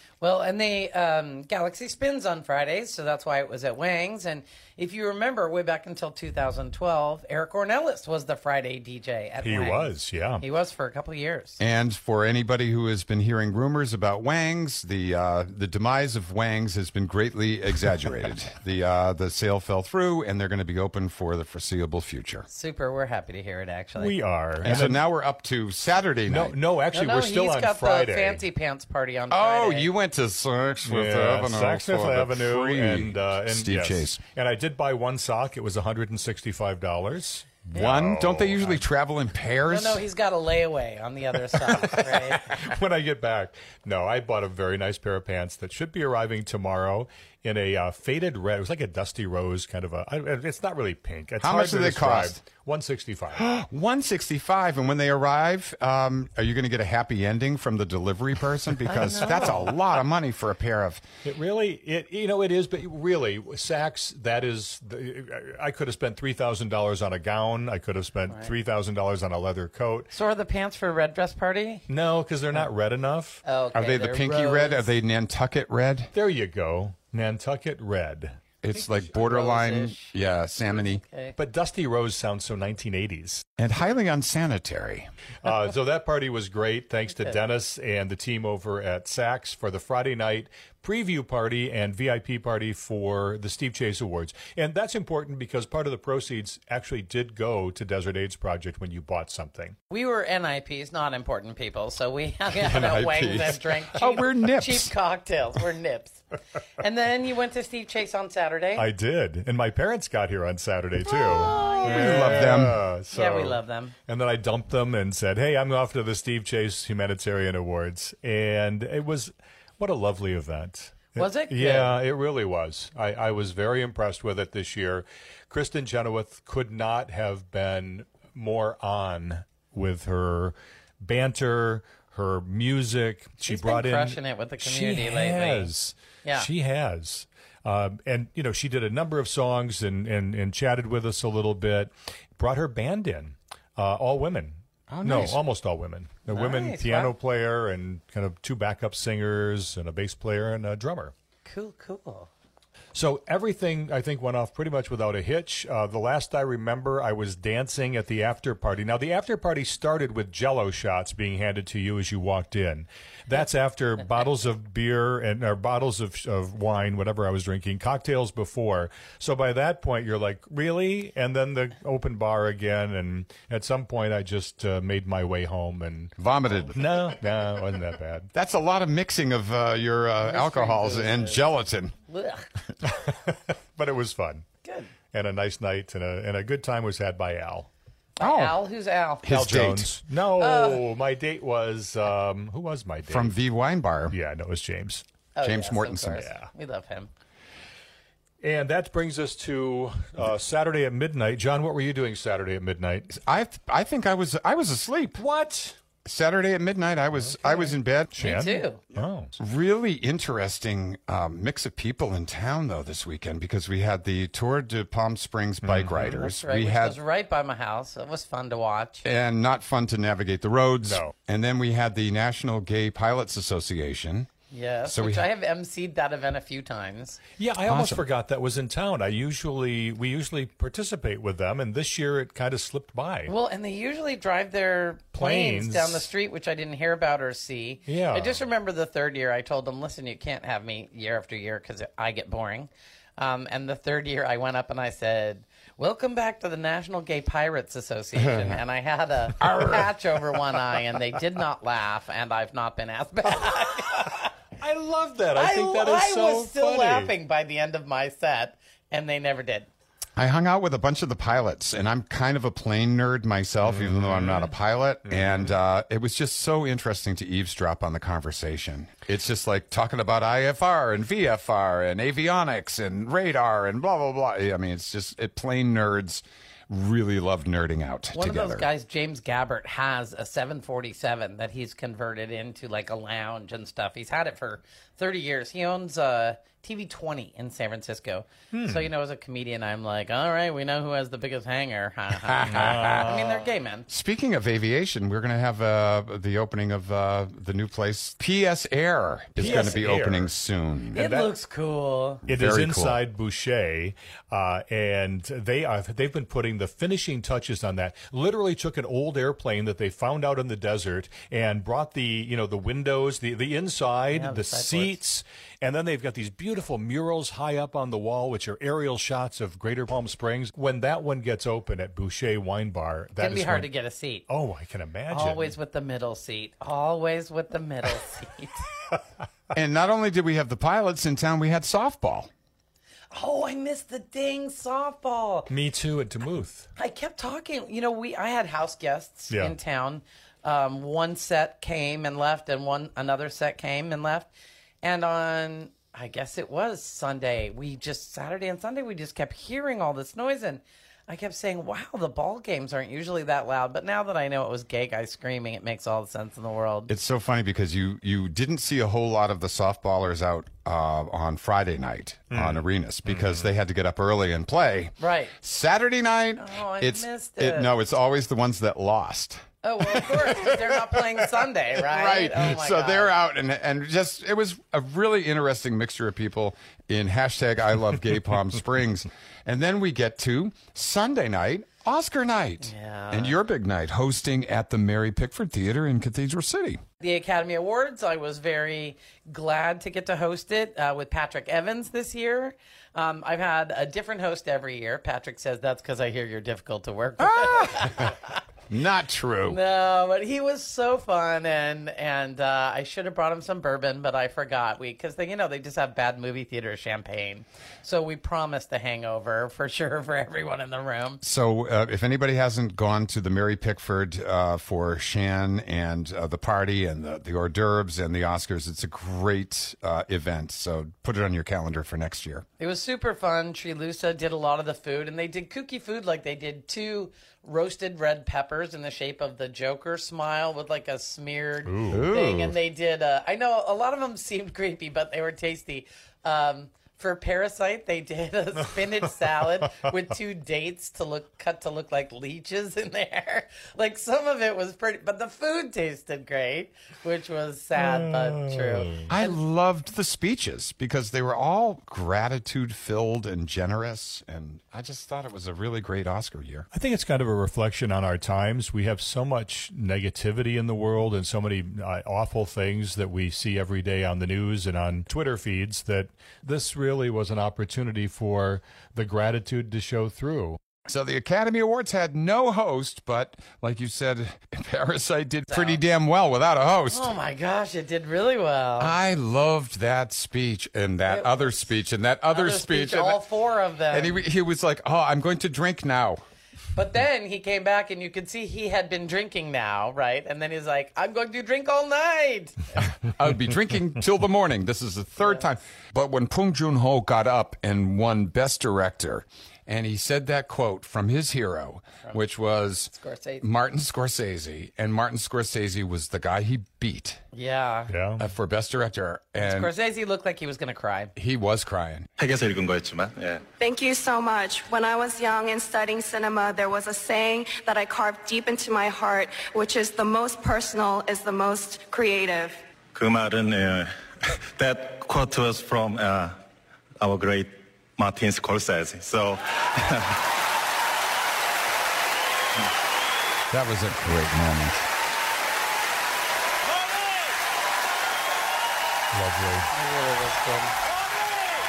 Well, and the um, Galaxy spins on Fridays, so that's why it was at Wang's. And if you remember, way back until 2012, Eric Ornelas was the Friday DJ at He Wang's. was, yeah. He was for a couple of years. And for anybody who has been hearing rumors about Wang's, the uh, the demise of Wang's has been greatly exaggerated. the uh, the sale fell through, and they're going to be open for the foreseeable future. Super. We're happy to hear it, actually. we are. And so now we're up to Saturday no, night. no, No, actually, no, we're still he's on got Friday. the fancy pants party on Oh, Friday. you went to Saks Fifth Yeah, Avenue. Saks Fifth for the Avenue free and, uh, and Steve yes. Chase. And I did buy one sock. It was one hundred and sixty-five dollars. One? Don't Oh, they usually travel in No, pairs? no, he's got a layaway on the other side, right? when I get back. No, I bought a very nice pair of pants that should be arriving tomorrow in a uh, faded red. It was like a dusty rose kind of a. I, it's not really pink. It's How hard much to do they describe. cost? One sixty-five. 165 and when they arrive um, are you going to get a happy ending from the delivery person because that's a lot of money for a pair of it really, it you know, it is. But really, Saks. That is. The, I could have spent three thousand dollars on a gown. I could have spent three thousand dollars on a leather coat. so are the pants for a red dress party? No, because they're not red enough. Oh, okay, are they the they're pinky red rose. are they nantucket red There you go, Nantucket red. it's like borderline rose-ish. yeah salmony But dusty rose sounds so 1980s. and highly unsanitary uh, so that party was great. Thanks to Dennis and the team over at Saks for the Friday night preview party and VIP party for the Steve Chase Awards. And that's important because part of the proceeds actually did go to Desert AIDS Project when you bought something. We were NIPs, not important people, so we hung out at Wang's NIPs. and drank cheap, Oh, we're nips. cheap cocktails. We're nips. and then you went to Steve Chase on Saturday. I did. And my parents got here on Saturday too. Oh, we love them Uh, so- yeah, we love them. And then I dumped them and said, "Hey, I'm off to the Steve Chase Humanitarian Awards." And it was what a lovely event. Was it? Yeah, it really was. I, I was very impressed with it this year. Kristen Chenoweth could not have been more on with her banter, her music. She She's been brought in crushing it with the community she lately. Has. Yeah. She has. Um, and you know, she did a number of songs and and and chatted with us a little bit. Brought her band in, uh, all women. Oh, nice. No, almost all women. A women Nice, piano wow. player and kind of two backup singers and a bass player and a drummer. Cool, cool. So everything I think went off pretty much without a hitch. Uh, the last I remember, I was dancing at the after party. Now the after party started with Jello shots being handed to you as you walked in. That's after bottles of beer and or bottles of, of wine, whatever I was drinking, cocktails before. So by that point, you're like, really? And then the open bar again. And at some point, I just uh, made my way home. And vomited no, no, it wasn't that bad. that's a lot of mixing of uh, your uh, alcohols and gelatin Ugh. But it was fun Good. and a nice night and a and a good time was had by Al. Oh. Al, who's Al? Oh, His Al date. Jones. No, my date was um, who was my date? from v wine bar yeah, no, it was James. Oh, James yes, of Mortensen. course. Yeah. We love him. And that brings us to uh, Saturday at midnight. John, what were you doing Saturday at midnight? I, I think i was i was asleep What? saturday at midnight i was i was in bed Jan? too. Oh, really interesting um, mix of people in town though this weekend because we had the Tour de Palm Springs bike riders. Mm-hmm. Right, we which had was right by my house. It was fun to watch. and not fun to navigate the roads. No. And then we had the National Gay Pilots Association. Yes, So we which ha- I have emceed that event a few times. yeah. I almost forgot that was in town. I usually we usually participate with them, and this year it kind of slipped by. Well, and they usually drive their planes, Planes. down the street, which I didn't hear about or see. Yeah. I just remember the third year I told them, listen, you can't have me year after year because I get boring. Um, and the third year I went up and I said, welcome back to the National Gay Pirates Association. and I had a patch over one eye and they did not laugh. And I've not been asked back. I love that. I, think that is I so was still funny. laughing by the end of my set and they never did. I hung out with a bunch of the pilots, and I'm kind of a plane nerd myself, even though I'm not a Mm-hmm. pilot. And uh, it was just so interesting to eavesdrop on the conversation. It's just like talking about IFR and VFR and avionics and radar and blah, blah, blah. I mean, it's just it, plane nerds really love nerding out One together. of those guys, James Gabbert, has a 747 that he's converted into like a lounge and stuff. He's had it for 30 years. He owns uh, TV 20 in San Francisco. Hmm. So, you know, as a comedian, I'm like, all right, we know who has the biggest hanger. Ha, ha, ha. I mean, they're gay men. Speaking of aviation, we're going to have uh, the opening of uh, the new place. PS Air is PS going to be Air. opening soon. It that- looks cool. It is Very cool. inside Boucher, uh, and they are, they've been putting the finishing touches on that. Literally took an old airplane that they found out in the desert and brought the you know the windows, the the inside, Yeah, the, the sideboards. seats, and then they've got these beautiful murals high up on the wall, which are aerial shots of Greater Palm Springs. When that one gets open at Boucher Wine Bar, that It's going to is be hard when- to get a seat. Oh, I can imagine. Always with the middle seat. Always with the middle seat. And not only did we have the pilots in town, we had softball. Oh, I missed the dang softball. Me too at Duluth. I kept talking. You know, we I had house guests Yeah. in town. Um, one set came and left, and one another set came and left. And on, I guess it was Sunday. We just Saturday and Sunday we just kept hearing all this noise, and I kept saying, "Wow, the ball games aren't usually that loud." But now that I know it was gay guys screaming, it makes all the sense in the world. It's so funny because you you didn't see a whole lot of the softballers out uh, on Friday night Hmm. on arenas because they had to get up early and play. Right. Saturday night, Oh, I it's missed it. no, it's always the ones that lost. oh well, of course 'cause they're not playing Sunday, right? Oh my so God. they're out and and just it was a really interesting mixture of people in hashtag I love Gay Palm Springs, and then we get to Sunday night. Oscar night Yeah. and your big night hosting at the Mary Pickford Theater in Cathedral City. the Academy Awards. I was very glad to get to host it uh, with Patrick Evans this year. Um, I've had a different host every year. Patrick says that's because I hear you're difficult to work with. Not true. No, but he was so fun, and and uh, I should have brought him some bourbon, but I forgot. We because they you know they just have bad movie theater champagne, so we promised a hangover for sure for everyone in the room. So, uh, if anybody hasn't gone to the Mary Pickford uh, for Shan and uh, the party and the, the hors d'oeuvres and the Oscars, it's a great uh, event. So, put it on your calendar for next year. It was super fun. Trilusa did a lot of the food, and they did kooky food like they did two roasted red peppers in the shape of the Joker smile with like a smeared thing. And they did. Uh, I know a lot of them seemed creepy, but they were tasty. Um, for parasite, they did a spinach salad with two dates to look cut to look like leeches in there. Like some of it was pretty, but the food tasted great, which was sad but true. I loved the speeches because they were all gratitude filled and generous. And I just thought it was a really great Oscar year. I think it's kind of a reflection on our times. We have so much negativity in the world and so many uh, awful things that we see every day on the news and on Twitter feeds that this really was an opportunity for the gratitude to show through. So, the Academy Awards had no host, but like you said, Parasite did pretty damn well without a host. Oh my gosh, it did really well. I loved that speech and that other speech and that other, Another speech. and all that- four of them. and he, he was like, "Oh, I'm going to drink now." but then he came back, and you could see he had been drinking now, right? And then he's like, "I'm going to drink all night." I would be drinking till the morning. This is the third time. But when Pung Joon Ho got up and won Best Director, and he said that quote from his hero, which was Scorsese. Martin Scorsese, and Martin Scorsese was the guy he beat Yeah. Yeah. uh, for Best Director, and Scorsese looked like he was going to cry. he was crying. 책에서 읽은 거였지만 예. Thank you so much. When I was young and studying cinema, there was a saying that I carved deep into my heart, which is the most personal is the most creative. 그 말은 예, that quote was from uh, our great Martin Scorsese. So That was a great moment. Lovely.